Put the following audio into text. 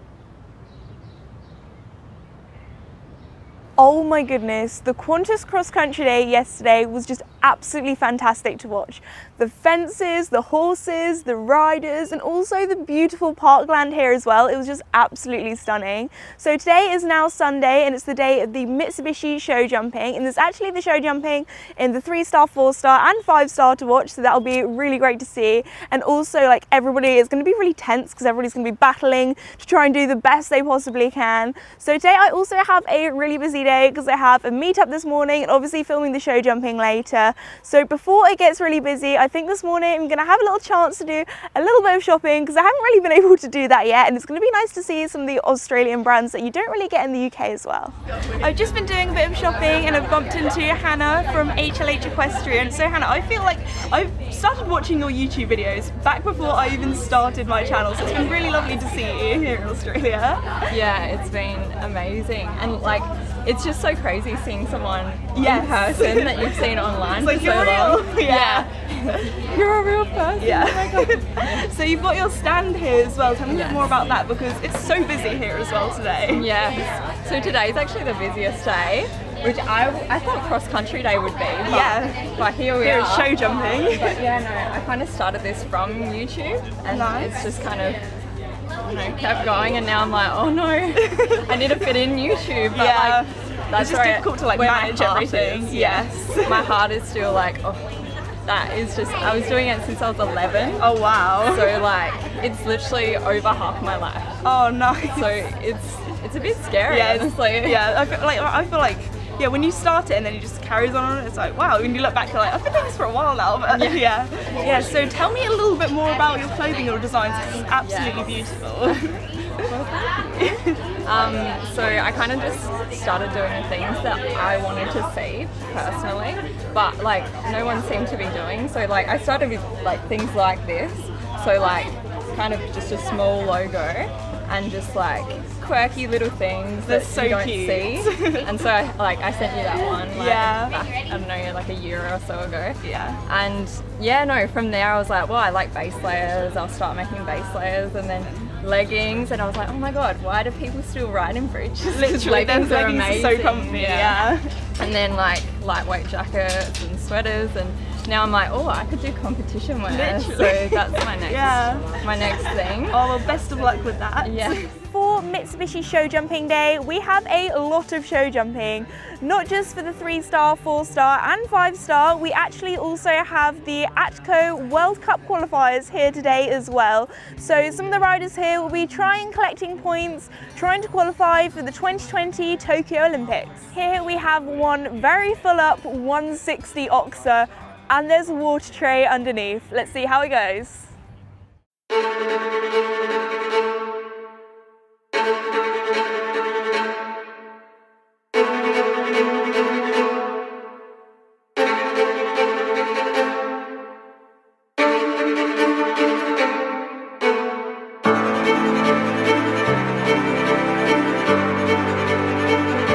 Oh my goodness, the Qantas cross country day yesterday was just absolutely fantastic to watch. The fences, the horses, the riders, and also the beautiful parkland here as well. It was just absolutely stunning. So today is now Sunday and it's the day of the Mitsubishi show jumping. And there's actually the show jumping in the three star, four star, and five star to watch. So that'll be really great to see. And also, like, everybody is going to be really tense because everybody's going to be battling to try and do the best they possibly can. So today I also have a really busy day because I have a meetup this morning and obviously filming the show jumping later. So before it gets really busy, I think this morning I'm going to have a little chance to do a little bit of shopping because I haven't really been able to do that yet and it's going to be nice to see some of the Australian brands that you don't really get in the UK as well. I've just been doing a bit of shopping and I've bumped into Hannah from HLH Equestrian. So Hannah, I feel like I've started watching your YouTube videos back before I even started my channel so it's been really lovely to see you here in Australia. Yeah, it's been amazing. And like, it's just so crazy seeing someone Yes. in person that you've seen online like for so long. real. Yeah. You're a real person. Yeah. Oh my god. so you've got your stand here as well. Tell me a bit more about that because it's so busy here as well today. Yes. So today's actually the busiest day, which I, I thought cross country day would be. But, Yeah. But here we Here are. show jumping. But yeah, no, I kind of started this from YouTube and Nice. it's just kind of you know, kept going and now I'm like, oh no, I need to fit in YouTube. But Yeah. like, that's It's just difficult to, like, manage everything. is. Yes. my heart is still like, oh, that is just, I was doing it since I was 11. Oh wow. So like, it's literally over half my life. oh nice. So it's, it's a bit scary, yeah, honestly. yeah. I feel like I feel like yeah, when you start it and then it just carries on, it's like wow. When you look back, you're like I've been doing this for a while now. But yeah, yeah. So tell me a little bit more about your clothing or designs. It's absolutely beautiful. Um, so I kind of just started doing the things that I wanted to see personally, but like no one seemed to be doing. So like I started with like things like this. So like kind of just a small logo and just like quirky little things that so you don't cute. see. and so I, like I sent you that one. Like, Yeah. Back, I don't know, like a year or so ago. Yeah. And yeah, no, from there I was like, well, I like base layers. I'll start making base layers and then leggings. And I was like, oh my god, why do people still ride in breeches? Literally, leggings are leggings are amazing. so comfy. Yeah. And then like lightweight jackets and sweaters and now I'm like, oh, I could do competition wear. Literally. So that's my next, Yeah. my next thing. Oh well, best of luck with that. Yeah. For Mitsubishi Show Jumping Day, we have a lot of show jumping. Not just for the three star, four star, and five star, we actually also have the ATCO World Cup qualifiers here today as well. So some of the riders here will be trying collecting points, trying to qualify for the 2020 Tokyo Olympics. Here we have one very full up 160 oxer, and there's a water tray underneath. Let's see how it goes.